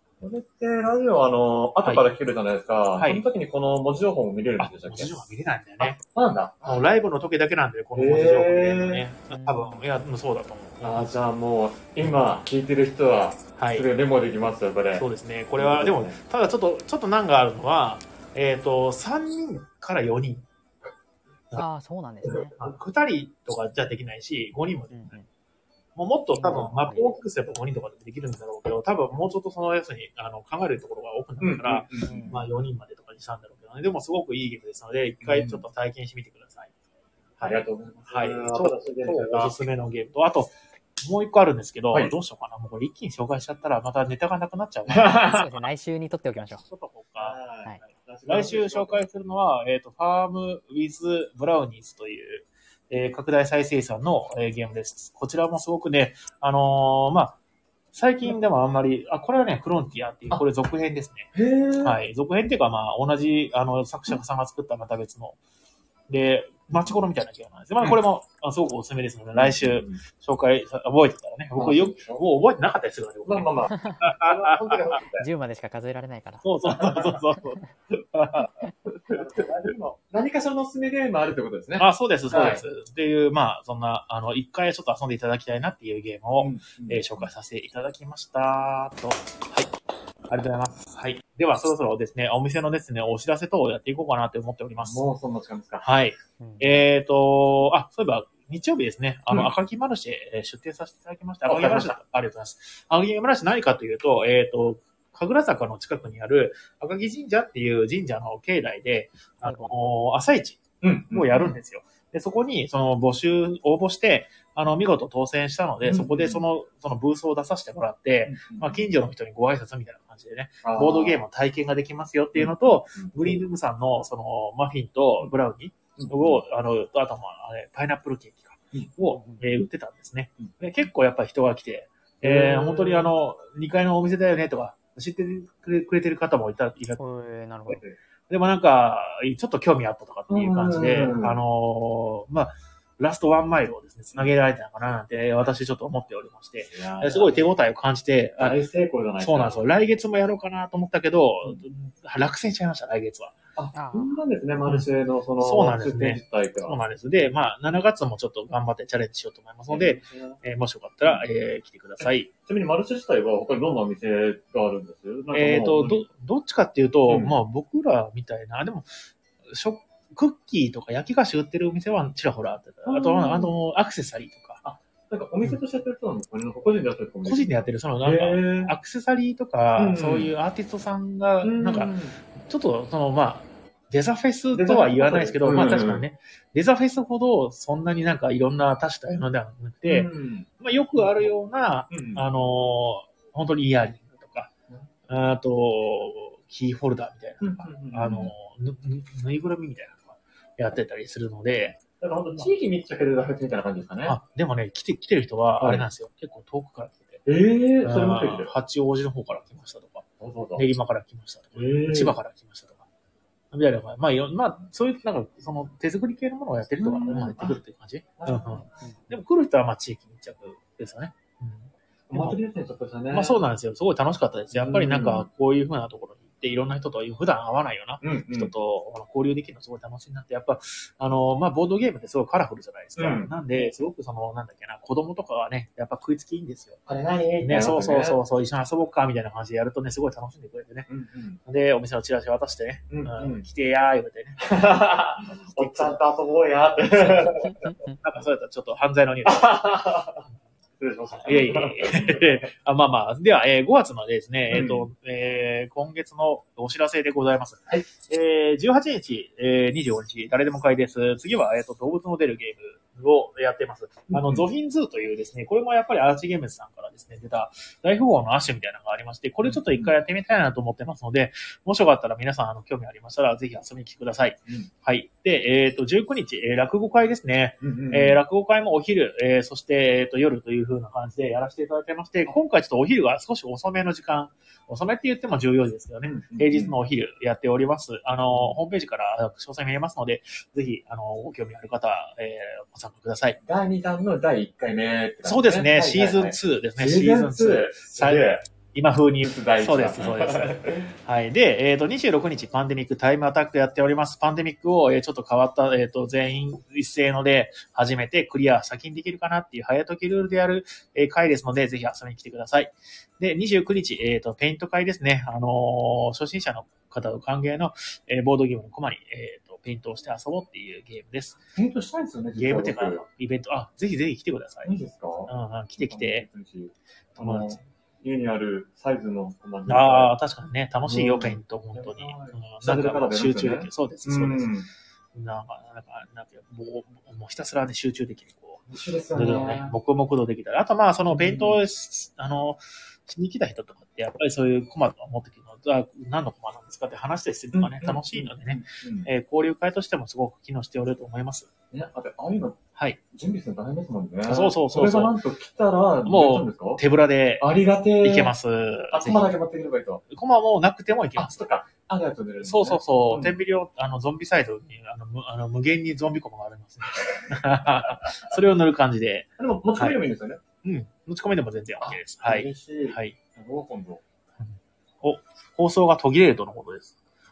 これって、ラジオ、あの、後から聞けるじゃないですか。はいその時にこの文字情報も見れるんあでしたっ文け字情報見れないんだよね。そうなんだ。もうライブの時だけなんで、この文字情報見れるのね。へー多分、いや、もうそうだと思あーじゃあもう、今、聞いてる人は、う。はいす。ぐメモできますよ、これ。そうですね。これは、そうでですねも、ただちょっと、ちょっと難があるのは、えっ、と、3人から4人。ああ、そうなんですね。 2人とかじゃできないし、5人もうんうん。もうもっと多分、マップを大きくすれば5人とかでできるんだろうけど、多分もうちょっとそのやつにあの考えるところが多くなるから、うんまあ4人までとかにしたんだろうけどね。でもすごくいいゲームですので、一回ちょっと体験してみてください。ありがとうございます。はい。超超おそすすめのゲームと、あと、もう一個あるんですけど、はいどうしようかな。もうこれ一気に紹介しちゃったら、またネタがなくなっちゃうから。そう ですね。来週に取っておきま しょう。ちょっとこうか。はい来週紹介するのは、えっ、と、ファーム・ウィズ・ブラウニーズという、えー拡大再生産の、えーゲームです。こちらもすごくね、あのーまあ、最近でもあんまり、あ、これはね、フロンティアっていう、これ続編ですね。へーはい。続編っていうか、まあ、同じ、あの、作者さんが作ったまた別の、で、マチコロみたいなゲームなんです。まあ、これも、あすごくおすすめですので、来週紹介さ、覚えてたらね、僕よく、もう覚えてなかったりするからね、僕まねあまあまあ。あ本当に本当に10までしか数えられないから。そうそうそうそうそう。 何かしらのおすすめゲームあるってことですね。あ、そうです、そうです。っていう、まあ、そんな、あの、一回ちょっと遊んでいただきたいなっていうゲームを、えー紹介させていただきました。と。はい。ありがとうございます。はい。では、そろそろですね、お店のですね、お知らせ等をやっていこうかなと思っております。もうそんな時間ですか。はい。うんえっ、と、あ、そういえば、日曜日ですね、あの、うん赤木マルシェえー出店させていただきました。あ赤木マルシェ、わありがとうございます。赤木マルシェ何かというと、えっ、と、神楽坂の近くにある赤木神社っていう神社の境内で、あの朝市うんもうやるんですよ。で、そこに、その募集、応募して、あの、見事当選したのうで、んそこでその、そのブースを出させてもらって、まあ、近所の人にご挨拶みたいな感じでね、ボードゲームムの体験ができますよっていうのと、グリーンンルームさんの、その、マフィンとブラウニーを、あの、あと、まあ、あれ、パイナップルケーキかをうん、えー売ってたんですねうん。で結構やっぱり人が来て、えー本当にあの、2階のお店だよねとか、知ってくれくれてる方もいた、いらえー、なるほど。でもなんか、ちょっと興味あったとかっていう感じで、あうんのーまあ、ラストワンマイルをですね、繋げられたのかななんて、私ちょっと思っておりまして、すごい手応えを感じて、あ大成功じゃないそうなんですよ。よ。来月もやろうかなと思ったけど、う落選しちゃいました、来月は。あそんなんですね、マルシェのその、そうなんですね出店自体そがう。なんです。で、まあ、7月もちょっと頑張ってチャレンジしようと思いますので、えー、えーもしよかったら、えー来てください。ちなみにマルシェ自体は他にどんなお店があるんですなんかもうえっ、と、ど、どっちかっていうと、うんまあ僕らみたいな、でも、ショクッキーとか焼き菓子売ってるお店はちらほらあってたあと、うんあの、アクセサリーとか、なんかお店としてやってる人なのかな個人でやってる人も個人でやってるる、その人なんか、んアクセサリーとか、うんそういうアーティストさんが、なんか、ちょっと、その、まあ、デザフェスデザとフェはス言わないですけど、うんまあ確かにね、デザフェスほど、そんなになんかいろんな多種多様なのではなくて、うんまあよくあるような、うんあのー本当にイヤリングとかう、あと、キーホルダーみたいなのとか、うんあのーぬ、ぬぬいぐるみみたいなのとかやってたりするので、なんか本当地域密着で出すみたいな感じですかね。あ、でもね、来て、来てる人は、あれなんですよ、結構遠くから来てて、ええー、それ持ってあきてーる。八王子の方から来ましたとか、そうそうそう練馬から来ましたとか、えー千葉から来ましたとか。みたいなのが、まあ、いろんまあ、そういう、なんか、その、手作り系のものをやってるとか、うんまあ、やってくるっていう感じ。あうんうんでも、来る人は、まあ、地域密着ですよね。お祭りですね、ちょっとしたね。まあ、そうなんですよ。すごい楽しかったです。やっぱりなんうんか、こういうふうなところに行って、いろんな人と、普段会わないようなうん。うん人と、あの交流できるのすごい楽しいなって、やっぱ、あの、まあ、ボードゲームってすごいカラフルじゃないですか。うんなんで、すごくその、なんだっけな、子供とかはね、やっぱ食いつきいいんですよ。あれ何ね、そうそうう。そう、そう一緒に遊ぼうか、みたいな感じでやるとね、すごい楽しんでくれてね。うんうんで、お店のチラシ渡してね、うんうんうん来てやー、言うてね。おっちゃんと遊ぼうやーって。なんかそうやったらちょっと犯罪の匂い。失礼しました。いやいやいや あまあまあ。では、えー5月のですね、えっ、うと、えー今月のお知らせでございます。はいえー18日、えー25日、誰でも買いです。次は、えっ、と、動物の出るゲームをやってます。あうの、んゾフィンズーというですね、これもやっぱりアーチゲームズさんからですね、出た大富豪の足みたいなのがありまして、これちょっと一回やってみたいなと思ってますので、もしよかったら皆さん、あの、興味ありましたら、ぜひ遊びに来てください。うんはい。で、えっ、と、19日、えー落語会ですね。うんうんうんえー落語会もお昼、えーそして、えーと、夜という風な感じでやらせていただいてまして、今回ちょっとお昼が少し遅めの時間、遅めって言っても14時ですよね。平日のお昼やっております。あの、ホームページから詳細見えますので、ぜひ、あの、ご興味ある方、えーご参加ください。第2弾の第1回目って感じそうですね、シーズン2。 2ですね、シーズンシーズン2。 2。すげえ今風に言うつ第一そうです、そうです。はい。で、えっ、と、26日、パンデミックタイムアタックやっております。パンデミックを、えーちょっと変わった、えっ、と、全員一斉ので、初めてクリア、先にできるかなっていう、早解きルールでやる、えー回ですので、ぜひ遊びに来てください。で、29日、えっ、と、ペイント会ですね。あのー初心者の方の歓迎の、えーボードゲームのコマに、えっ、と、ペイントをして遊ぼうっていうゲームです。ペイントしたいんですよね、ゲームっていうか、あ実のはイベント、あ、ぜひぜひ来てください。僕いいですかうんうん、来て来て。。あの、家にあるサイズのコマンドああ、確かにね、楽しいよ、うんペイント、本当に。はいうん、なんか集中できる。そうです、そうです。なんか、なんか、なんか、もう、もうひたすらね、集中できる。こ一緒ですう、それよねでもね、。黙々とできたら。あと、まあ、その、弁当をし、あの、しに来た人とかって、やっぱりそういうコマとか持ってきてるの、あ何のコマなんですかって話したりするのがね、楽しいのでね、うん。えー交流会としてもすごく機能しておると思います。ね、あと、ああいうのはい。準備するの大変ですもんね。そうそうそうそうそれがなんと来たら、もううですか手ぶらでありがてえ。。いけますす。あ、コぜマだけ持ってくればいいと。ひコマもなくてもいけあ、ます。そっか。ありがとうございます。そうそうそう。ん天秤を、あの、ゾンビサイドに、あの、むあの無限にゾンビコマがあります、ね。 それを塗る感じで、でも、持ち込みでもいいんですよね。うん。持ち込みでも全然 OK です。はい。嬉しい。はい。やろう今度。放送が途切れるとのことです。